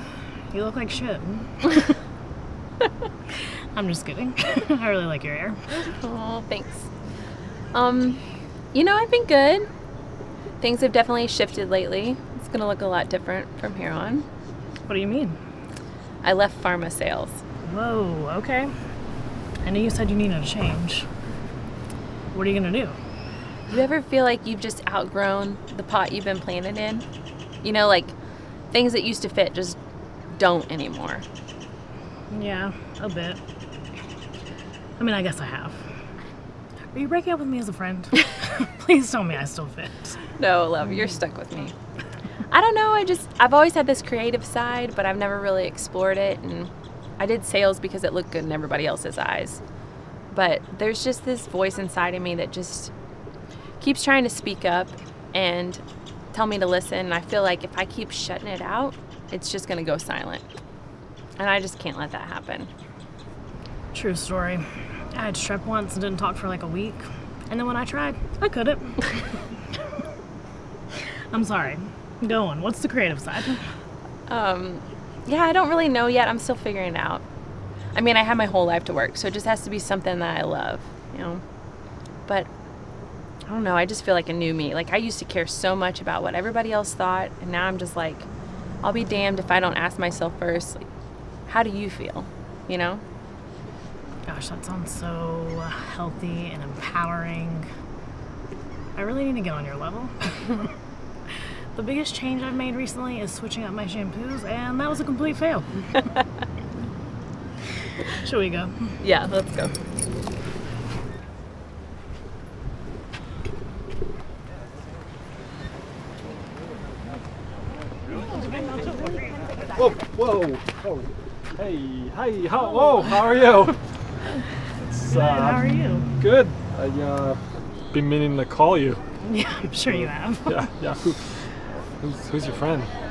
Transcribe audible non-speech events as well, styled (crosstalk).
You look like shit. (laughs) I'm just kidding. (laughs) I really like your hair. Oh, thanks. Um, you know, I've been good. Things have definitely shifted lately. It's gonna look a lot different from here on. What do you mean? I left pharma sales. Whoa, okay. I know you said you needed a change. What are you gonna do? You ever feel like you've just outgrown the pot you've been planted in? You know, like things that used to fit just don't anymore. Yeah, a bit. I mean, I guess I have. Are you breaking up with me as a friend? (laughs) (laughs) Please tell me I still fit. No, love, you're stuck with me. I don't know, I just, I've always had this creative side, but I've never really explored it. And I did sales because it looked good in everybody else's eyes. But there's just this voice inside of me that just keeps trying to speak up and tell me to listen. And I feel like if I keep shutting it out, it's just gonna go silent. And I just can't let that happen. True story. I had strep once and didn't talk for like a week. And then when I tried, I couldn't. (laughs) I'm sorry. Go on. What's the creative side? Um, yeah, I don't really know yet. I'm still figuring it out. I mean, I have my whole life to work, so it just has to be something that I love, you know? But I don't know. I just feel like a new me. Like, I used to care so much about what everybody else thought, and now I'm just like, I'll be damned if I don't ask myself first, like, how do you feel? You know? Gosh, that sounds so healthy and empowering. I really need to get on your level. (laughs) the biggest change I've made recently is switching up my shampoos, and that was a complete fail. (laughs) Should we go? Yeah, let's go. Whoa, whoa, whoa. Hey, hi, how, whoa, how are you? It's, Good, how are you? Good. I, uh, been meaning to call you. (laughs) Yeah, I'm sure you have. Yeah, yeah. Who, who's, who's your friend?